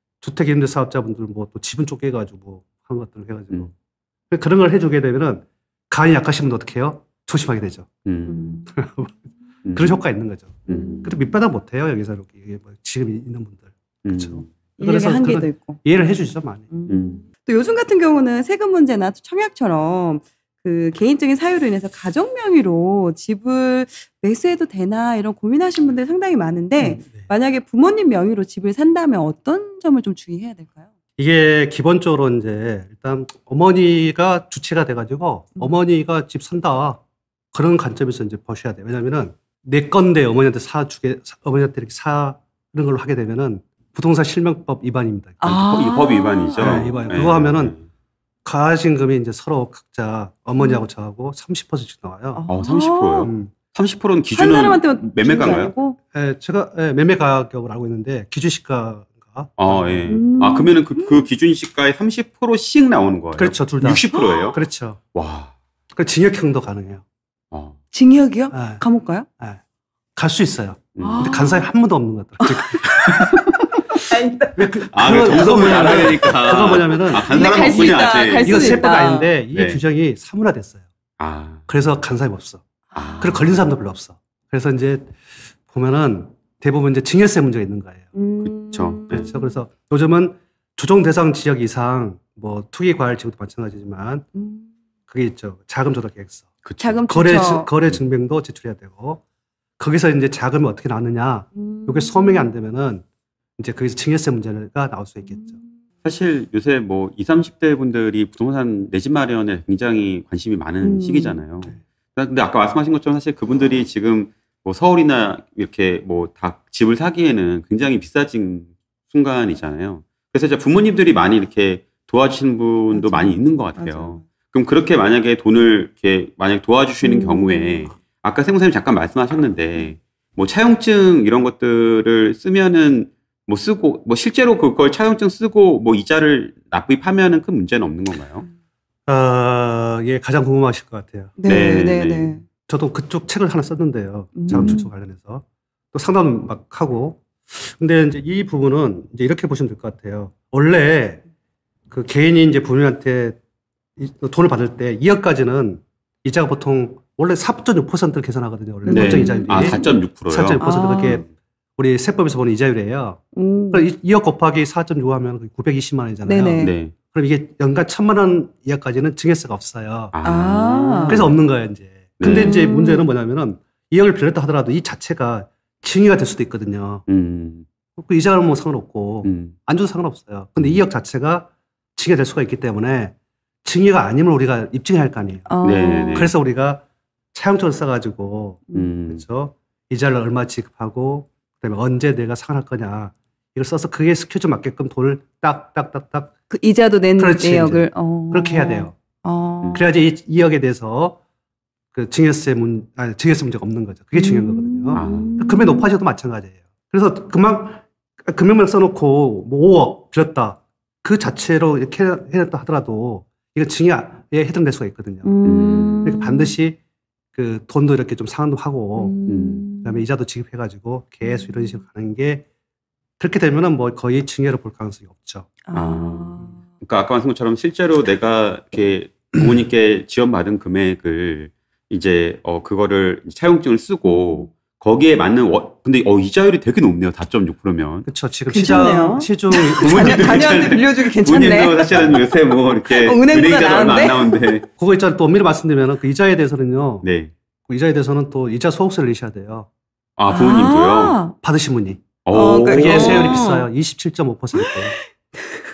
주택 임대 사업자분들 뭐 또 지분 쪼개 가지고 뭐 하는 것들을 해가지고 음. 그런 걸 해주게 되면은 간이 약하신 분들 어떻게 해요? 조심하게 되죠. 음. 음. 음. 그런 효과가 있는 거죠. 음. 그래도 밑바닥 못 해요 여기서 이렇게 이게 뭐 지금 있는 분들 그렇죠. 음. 그래서 한계도 있고. 이해를 해주시죠 많이. 음. 음. 또 요즘 같은 경우는 세금 문제나 청약처럼 그 개인적인 사유로 인해서 가족 명의로 집을 매수해도 되나 이런 고민하시는 분들이 상당히 많은데 음, 네. 만약에 부모님 명의로 집을 산다면 어떤 점을 좀 주의해야 될까요? 이게 기본적으로 이제 일단 어머니가 주체가 돼가지고 음. 어머니가 집 산다 그런 관점에서 이제 보셔야 돼 요. 왜냐면은 내 건데 어머니한테 사 주게 사- 어머니한테 이렇게 사는 걸로 하게 되면은 부동산 실명법 위반입니다. 아. 이법 위반이죠. 네, 위반. 그거 하면은 가신금이 이제 서로 각자 어머니하고 저하고 30%씩 나와요. 어, 30%요? 음. 30%는 한 기준은 매매가인가요? 예, 제가 예, 매매 가격을 알고 있는데 기준 시가가 아, 예. 음. 아, 그러면은 그, 그 기준 시가의 30%씩 나오는 거예요. 그렇죠, 둘 다. 60%예요? 그렇죠. 와. 그 징역형도 가능해요. 어. 징역이요? 예, 감옥 가요? 예. 갈 수 있어요. 음. 아. 근데 간 사람이 한 번도 없는 것 같더라고요. 왜 그, 아, 그 정성을 알아야 되니까. 그거 뭐냐면은 아, 간 사람 갈수 없군요, 있다, 아직. 갈 수- 이거 수도 세법 있다. 아닌데 이게 네. 규정이 사문화됐어요. 아. 그래서 간 사람이 없어. 아. 그리고 걸린 사람도 별로 없어. 그래서 이제 보면은 대부분 이제 증여세 문제가 있는 거예요. 음. 그쵸. 그렇죠. 그래서 요즘은 조정 대상 지역 이상 뭐 투기 과열 지역도 마찬가지지만 음. 그게 있죠. 자금 조달 계획서. 그쵸. 자금 거래. 거래 증명도 제출해야 되고 거기서 이제 자금이 어떻게 나느냐 음. 이게 소명이 안 되면은 이제 거기서 증여세 문제가 나올 수 있겠죠. 사실 요새 뭐 20, 30대 분들이 부동산 내 집 마련에 굉장히 관심이 많은 음. 시기잖아요. 네. 근데 아까 말씀하신 것처럼 사실 그분들이 지금 뭐 서울이나 이렇게 뭐 다 집을 사기에는 굉장히 비싸진 순간이잖아요. 그래서 이제 부모님들이 많이 이렇게 도와주시는 분도 맞아요. 많이 있는 것 같아요. 맞아요. 그럼 그렇게 만약에 돈을 이렇게 만약 도와주시는 음. 경우에 아까 세무사님 잠깐 말씀하셨는데 뭐 차용증 이런 것들을 쓰면은 뭐 쓰고 뭐 실제로 그걸 차용증 쓰고 뭐 이자를 납입하면은 큰 문제는 없는 건가요? 아, 예, 가장 궁금하실 것 같아요. 네, 네, 네, 네. 네. 저도 그쪽 책을 하나 썼는데요. 음. 자금 추적 관련해서 또 상담 막 하고. 근데 이제 이 부분은 이제 이렇게 보시면 될 것 같아요. 원래 그 개인이 이제 부모님한테 이- 돈을 받을 때 2억까지는 이자가 보통 원래 4.6%를 계산하거든요. 원래 네. 법정 이자율이. 아, 4.6%요? 4.6% 아. 그렇게 우리 세법에서 보는 이자율이에요. 오. 그럼 2억 곱하기 4.6 하면 920만 원이잖아요. 네네. 네. 그럼 이게 연간 천만 원 이하까지는 증여세가 없어요. 아. 그래서 없는 거예요, 이제. 근데 네. 이제 문제는 뭐냐면은 2억을 빌렸다 하더라도 이 자체가 증여가 될 수도 있거든요. 음. 그 이자는 뭐 상관없고 음. 안 줘도 상관없어요. 근데 2억 자체가 증여될 수가 있기 때문에 증여가 아니면 우리가 입증해야 할 거 아니에요. 아. 네네네. 그래서 우리가 차용증을 써가지고 음. 그렇죠. 이자를 얼마 지급하고 그다음에 언제 내가 상환할 거냐 이걸 써서 그게 스케줄 맞게끔 돈을 딱딱딱딱 그 이자도 낸 그렇지, 내역을 어. 그렇게 해야 돼요. 어. 그래야지 이 2억에 대해서 그 증여세 문 아니 증여세 문제가 없는 거죠. 그게 중요한 음. 거거든요. 아. 금액 높아져도 마찬가지예요. 그래서 금방 금액만 써놓고 뭐 5억 빌렸다 그 자체로 이렇게 해냈다 하더라도 이거 증여에 해당될 수가 있거든요. 음. 그러니까 반드시 그 돈도 이렇게 좀 상환도 하고 음. 그다음에 이자도 지급해가지고 계속 이런 식으로 가는 게 그렇게 되면은 뭐 거의 증여를 볼 가능성이 없죠. 아. 그러니까 아까 말씀 것처럼 실제로 내가 이렇게 부모님께 지원받은 금액을 이제 어 그거를 차용증을 쓰고 거기에 맞는 워, 근데 어 이자율이 되게 높네요. 4.6%면. 그렇죠. 지금 괜찮네요. 시장 시중 자녀, 자녀한테 빌려주기 괜찮네. 부모님도 사실은 요새 뭐 이렇게 어, 은행보다 얼마 안 나오는데. 그거 있잖아요. 또 엄밀히 말씀드리면 그 이자에 대해서는요. 네. 그 이자에 대해서는 또 이자 소득세를 내셔야 돼요. 아 부모님도요. 아. 받으신 분이. 어, 오. 그러니까 그게 어. 세율이 비싸요. 27.5%.